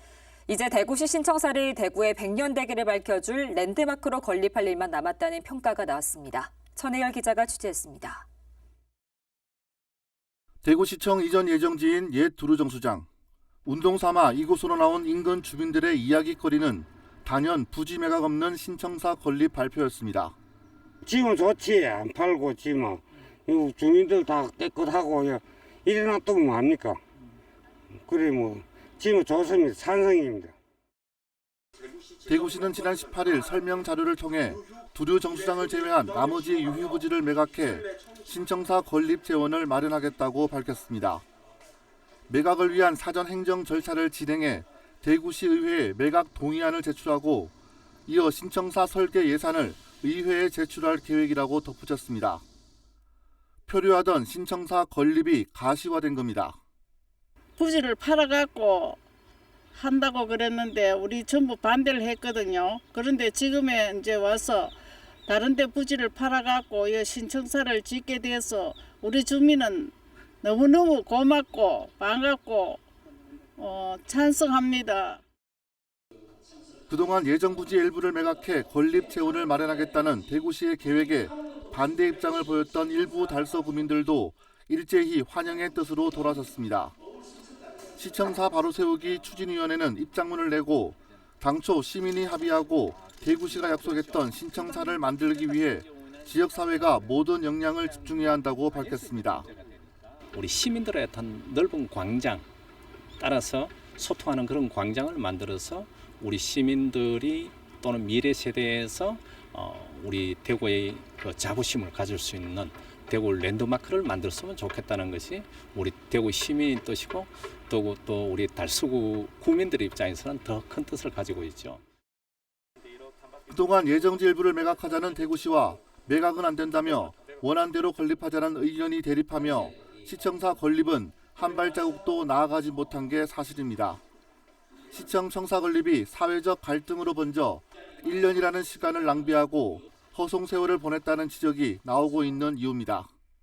이제 대구시 신청사를 대구의 백년대계를 밝혀줄 랜드마크로 건립할 일만 남았다는 평가가 나왔습니다. 천혜열 기자가 취재했습니다. 대구시청 이전 예정지인 옛 두루정 수장. 운동 삼아 이곳으로 나온 인근 주민들의 이야기거리는 단연 부지 매각 없는 신청사 건립 발표였습니다. 지금 좋지 안 팔고 지금 이 주민들 다 깨끗하고 요 이래 놔두면 뭐합니까 그래 뭐 지금 좋습니다 찬성입니다 대구시는 지난 18일 설명 자료를 통해 두류 정수장을 제외한 나머지 유휴부지를 매각해 신청사 건립 재원을 마련하겠다고 밝혔습니다. 매각을 위한 사전 행정 절차를 진행해 대구시 의회에 매각 동의안을 제출하고 이어 신청사 설계 예산을 의회에 제출할 계획이라고 덧붙였습니다. 표류하던 신청사 건립이 가시화된 겁니다. 부지를 팔아갖고 한다고 그랬는데 우리 전부 반대를 했거든요. 그런데 지금에 이제 와서 다른 데 부지를 팔아갖고 이 신청사를 짓게 돼서 우리 주민은 너무너무 고맙고 반갑고 어, 찬성합니다. 그동안 예정 부지 일부를 매각해 건립 재원을 마련하겠다는 대구시의 계획에 반대 입장을 보였던 일부 달서 구민들도 일제히 환영의 뜻으로 돌아섰습니다. 시청사 바로 세우기 추진위원회는 입장문을 내고 당초 시민이 합의하고 대구시가 약속했던 신청사를 만들기 위해 지역사회가 모든 역량을 집중해야 한다고 밝혔습니다. 우리 시민들의 어떤 넓은 광장 따라서 소통하는 그런 광장을 만들어서 우리 시민들이 또는 미래 세대에서 어, 우리 대구의 그 자부심을 가질 수 있는 대구 랜드마크를 만들었으면 좋겠다는 것이 우리 대구 시민의 뜻이고 또, 또 우리 달서구 구민들의 입장에서는 더 큰 뜻을 가지고 있죠. 그동안 예정지 일부를 매각하자는 대구시와 매각은 안 된다며 원안대로 건립하자는 의견이 대립하며 시청사 건립은 한 발자국도 나아가지 못한 게 사실입니다. 시청 청사 건립이 사회적 갈등으로 번져 1년이라는 시간을 낭비하고 허송 세월을 보냈다는 지적이 나오고 있는 이유입니다.